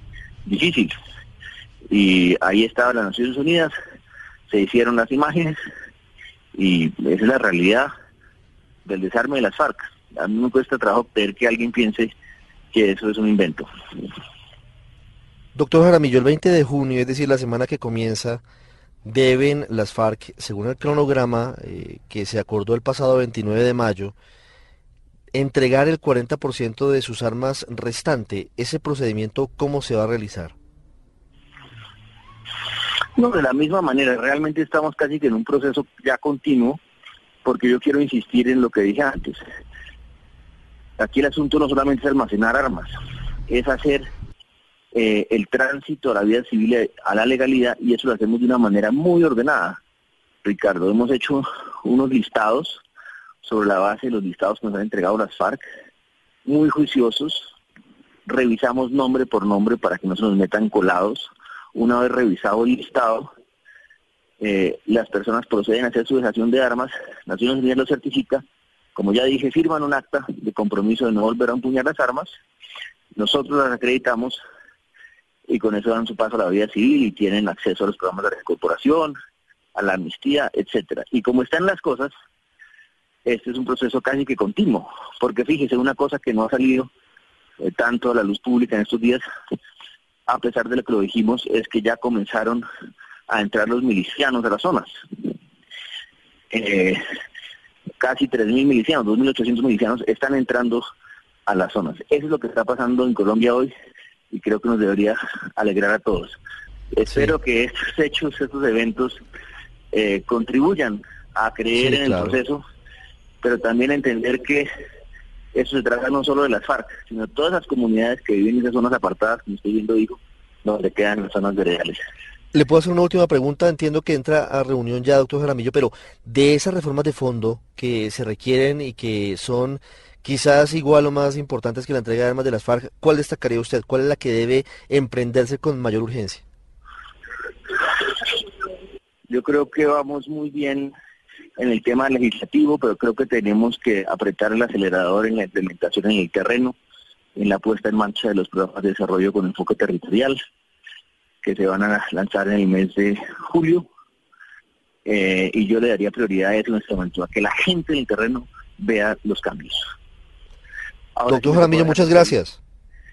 difícil. Y ahí estaban las Naciones Unidas, se hicieron las imágenes y esa es la realidad del desarme de las FARC. A mí me cuesta trabajo creer que alguien piense que eso es un invento. Doctor Jaramillo, el 20 de junio, es decir, la semana que comienza, deben las FARC, según el cronograma eh, que se acordó el pasado 29 de mayo, entregar el 40% de sus armas restante. ¿Ese procedimiento cómo se va a realizar? No, de la misma manera, realmente estamos casi que en un proceso ya continuo, porque yo quiero insistir en lo que dije antes. Aquí el asunto no solamente es almacenar armas, es hacer eh, el tránsito a la vida civil, a la legalidad, y eso lo hacemos de una manera muy ordenada. Ricardo, hemos hecho unos listados sobre la base de los listados que nos han entregado las FARC, muy juiciosos, revisamos nombre por nombre para que no se nos metan colados. Una vez revisado el listado, eh, las personas proceden a hacer su dejación de armas, Naciones Unidas lo certifica, como ya dije, firman un acta de compromiso de no volver a empuñar las armas, nosotros las acreditamos y con eso dan su paso a la vida civil y tienen acceso a los programas de reincorporación, a la amnistía, etcétera. Y como están las cosas, este es un proceso casi que continuo, porque fíjese, una cosa que no ha salido eh, tanto a la luz pública en estos días, a pesar de lo que lo dijimos, es que ya comenzaron a entrar los milicianos de las zonas. Eh, casi 3.000 milicianos, 2.800 milicianos están entrando a las zonas. Eso es lo que está pasando en Colombia hoy y creo que nos debería alegrar a todos. Espero que estos hechos, estos eventos eh, contribuyan a creer en el proceso, pero también entender que eso se trata no solo de las FARC, sino de todas las comunidades que viven en esas zonas apartadas, como estoy viendo, digo, donde quedan las zonas veredales. Le puedo hacer una última pregunta, entiendo que entra a reunión ya, doctor Jaramillo, pero de esas reformas de fondo que se requieren y que son quizás igual o más importantes que la entrega de armas de las FARC, ¿cuál destacaría usted? ¿Cuál es la que debe emprenderse con mayor urgencia? Yo creo que vamos muy bien en el tema legislativo, pero creo que tenemos que apretar el acelerador en la implementación en el terreno, en la puesta en marcha de los programas de desarrollo con enfoque territorial, que se van a lanzar en el mes de julio. Eh, y yo le daría prioridad a eso en este momento, a que la gente en el terreno vea los cambios. Doctor Jaramillo, muchas gracias.